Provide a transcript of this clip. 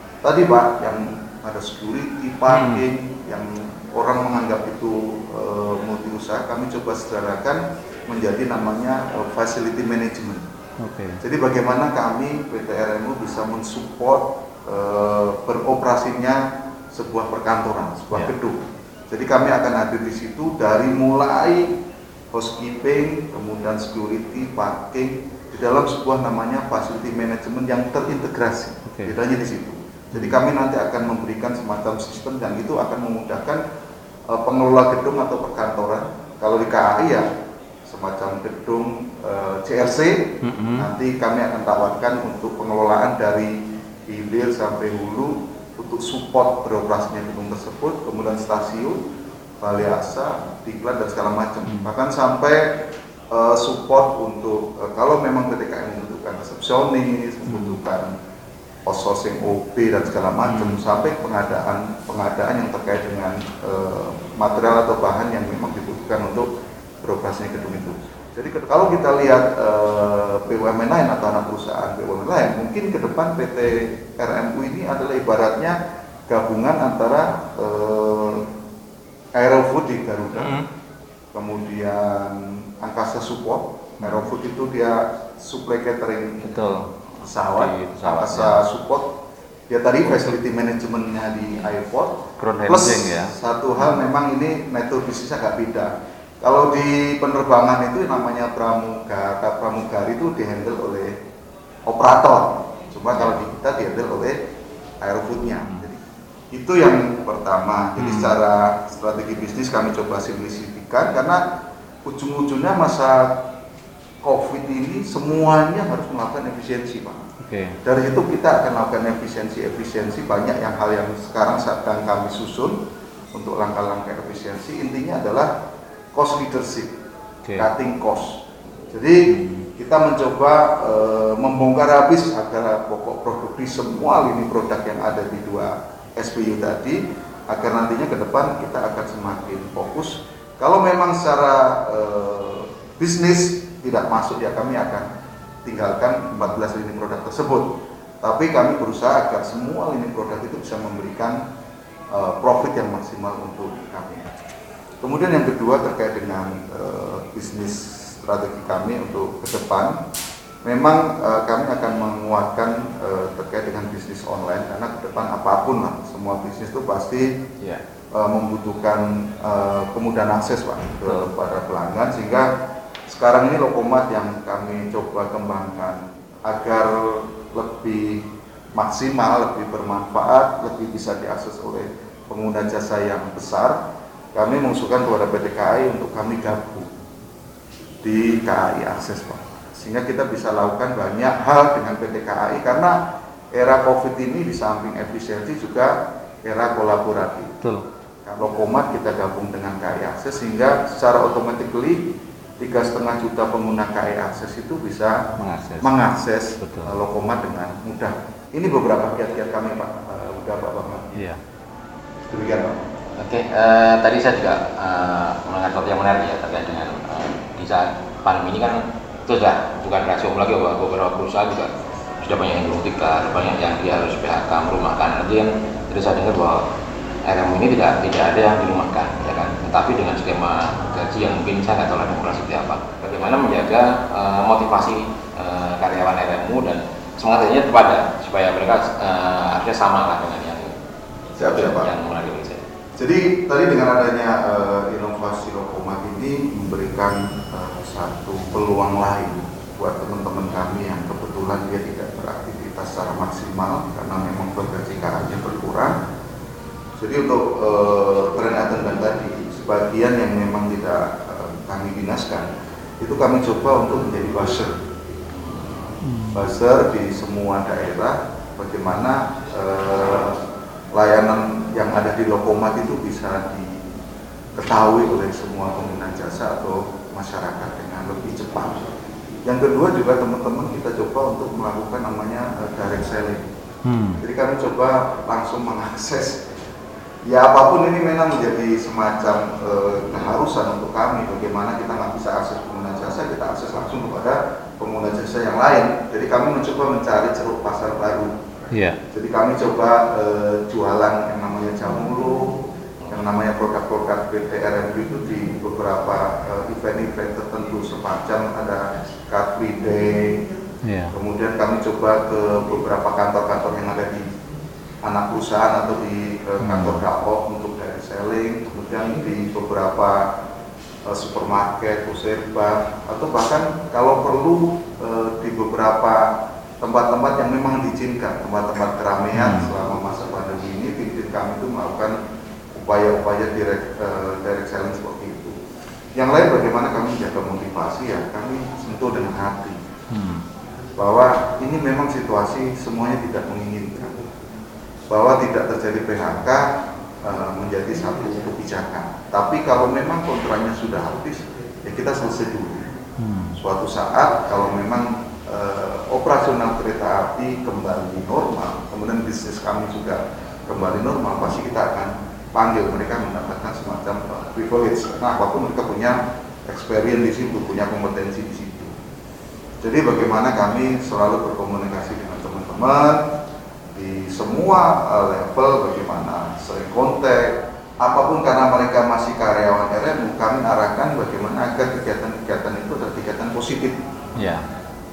tadi Pak yang ada security, parking, yang orang menganggap itu eh, multi usaha, kami coba sederhanakan menjadi namanya eh, facility management. Oke. Jadi bagaimana kami PT RMU bisa mensupport eh, beroperasinya sebuah perkantoran, sebuah Ya. gedung. Jadi kami akan hadir di situ dari mulai housekeeping, kemudian security, parking di dalam sebuah namanya facility management yang terintegrasi. Oke. Bedanya di situ. Jadi kami nanti akan memberikan semacam sistem dan itu akan memudahkan eh, pengelola gedung atau perkantoran. Kalau di KAI ya semacam gedung eh, CRC Mm-mm. nanti kami akan tawarkan untuk pengelolaan dari hilir sampai hulu untuk support beroperasinya gedung tersebut, kemudian stasiun, balai asa, diklat dan segala macam. Hmm. Bahkan sampai eh, support untuk eh, kalau memang PTKM membutuhkan resepsionis, membutuhkan outsourcing OB dan segala macam Hmm. sampai pengadaan pengadaan yang terkait dengan eh, material atau bahan yang memang dibutuhkan untuk beroperasinya gedung itu. Jadi kalau kita lihat eh, BUMN lain atau anak perusahaan BUMN lain, mungkin ke depan PT RMU ini adalah ibaratnya gabungan antara eh, Aerofood di Garuda, Mm. kemudian Angkasa Support. Aerofood itu dia supply catering Betul. pesawat, Di pesawat, Angkasa ya. Support. Dia tadi facility manajemennya di airport. Ground Plus handling ya. satu hal memang ini nature bisnisnya agak beda. Kalau di penerbangan itu namanya pramugara, pramugari itu dihandle oleh operator. Cuma kalau di kita dihandle oleh aerofoodnya. Jadi itu yang pertama. Jadi Hmm. secara strategi bisnis kami coba simplifikan karena ujung-ujungnya masa COVID ini semuanya harus melakukan efisiensi, Pak. Oke. Dari situ kita akan lakukan efisiensi-efisiensi banyak yang hal yang sekarang sedang kami susun untuk langkah-langkah efisiensi intinya adalah cost leadership, Oke. cutting cost. Jadi kita mencoba eh, membongkar habis agar pokok produk di semua lini produk yang ada di dua SBU tadi agar nantinya ke depan kita akan semakin fokus. Kalau memang secara eh, bisnis tidak masuk ya kami akan tinggalkan 14 lini produk tersebut. Tapi kami berusaha agar semua lini produk itu bisa memberikan eh, profit yang maksimal untuk kami. Kemudian yang kedua terkait dengan eh, bisnis strategi kami untuk ke depan, memang eh, kami akan menguatkan eh, terkait dengan bisnis online karena ke depan apa pun lah, semua bisnis itu pasti Ya. Eh, membutuhkan eh, kemudahan akses pak kepada pelanggan sehingga sekarang ini Lokomat yang kami coba kembangkan agar lebih maksimal, lebih bermanfaat, lebih bisa diakses oleh pengguna jasa yang besar. Kami mengusulkan kepada PT KAI untuk kami gabung di KAI Akses Pak. sehingga kita bisa lakukan banyak hal dengan PT KAI karena era COVID ini di samping efisiensi juga era kolaboratif. Betul. Kalau komat kita gabung dengan KAI Akses sehingga secara automatically tiga setengah juta pengguna KAI Akses itu bisa Mengakses. mengakses Betul. uh, Lokomat dengan mudah. Ini beberapa kiat-kiat kami Pak, uh, udah Pak Bambang. Iya. Demikian Pak. Oke, eh, tadi saya juga eh, mendengar sesuatu yang menarik ya terkait dengan eh, di saat pandemi ini kan itu sudah bukan rahasia umum lagi bahwa beberapa perusahaan juga sudah banyak yang gulung tikar, banyak yang dia harus PHK merumahkan. Nanti yang tadi saya dengar bahwa RMU ini tidak tidak ada yang dirumahkan, ya kan? Tapi dengan skema gaji yang mungkin saya nggak tahu lah demokrasi seperti apa. Bagaimana menjaga eh, motivasi eh, karyawan RMU dan semangatnya tetap ada supaya mereka eh, harusnya sama lah dengan yang Siap, siap, Pak. yang melalui riset. Jadi tadi dengan adanya uh, inovasi Lokomat ini memberikan uh, satu peluang lain buat teman-teman kami yang kebetulan dia tidak beraktivitas secara maksimal karena memang bekerja KA-nya berkurang. Jadi untuk uh, brand attendant tadi sebagian yang memang tidak uh, kami dinaskan itu kami coba untuk menjadi buzzer buzzer di semua daerah bagaimana eh, layanan yang ada di Lokomat itu bisa diketahui oleh semua pengguna jasa atau masyarakat dengan lebih cepat. Yang kedua juga teman-teman kita coba untuk melakukan namanya eh, direct selling. Hmm. Jadi kami coba langsung mengakses ya apa pun ini memang menjadi semacam eh, keharusan untuk kami bagaimana kita nggak bisa akses pengguna jasa kita akses langsung kepada pengguna jasa yang lain jadi kami mencoba mencari ceruk pasar baru Iya. jadi kami coba eh, jualan yang namanya jamulu yang namanya produk-produk PT RMB itu di beberapa eh, event-event tertentu semacam ada Car Free Day Iya. Kemudian kami coba ke beberapa kantor-kantor yang ada di anak perusahaan atau di eh, kantor Dapok untuk direct selling, kemudian di beberapa eh, supermarket, pusat atau bahkan kalau perlu eh, di beberapa tempat-tempat yang memang diizinkan, tempat-tempat keramaian Hmm. selama masa pandemi ini, tim-tim kami itu melakukan upaya-upaya direct, eh, direct selling seperti itu. Yang lain bagaimana kami menjaga motivasi ya, kami sentuh dengan hati Hmm. bahwa ini memang situasi semuanya tidak menginginkan bahwa tidak terjadi PHK eh, menjadi satu kebijakan. Tapi kalau memang kontraknya sudah habis ya kita selesai dulu. Hmm. suatu saat kalau memang eh, operasional kereta api kembali normal kemudian bisnis kami juga kembali normal pasti kita akan panggil mereka mendapatkan semacam eh, privilege. Karena apa pun mereka punya experience di situ punya kompetensi di situ. Jadi bagaimana kami selalu berkomunikasi dengan teman-teman di semua eh, level bagaimana sering kontak apa pun karena mereka masih karyawan RMU kami arahkan bagaimana agar kegiatan-kegiatan itu adalah kegiatan positif Iya.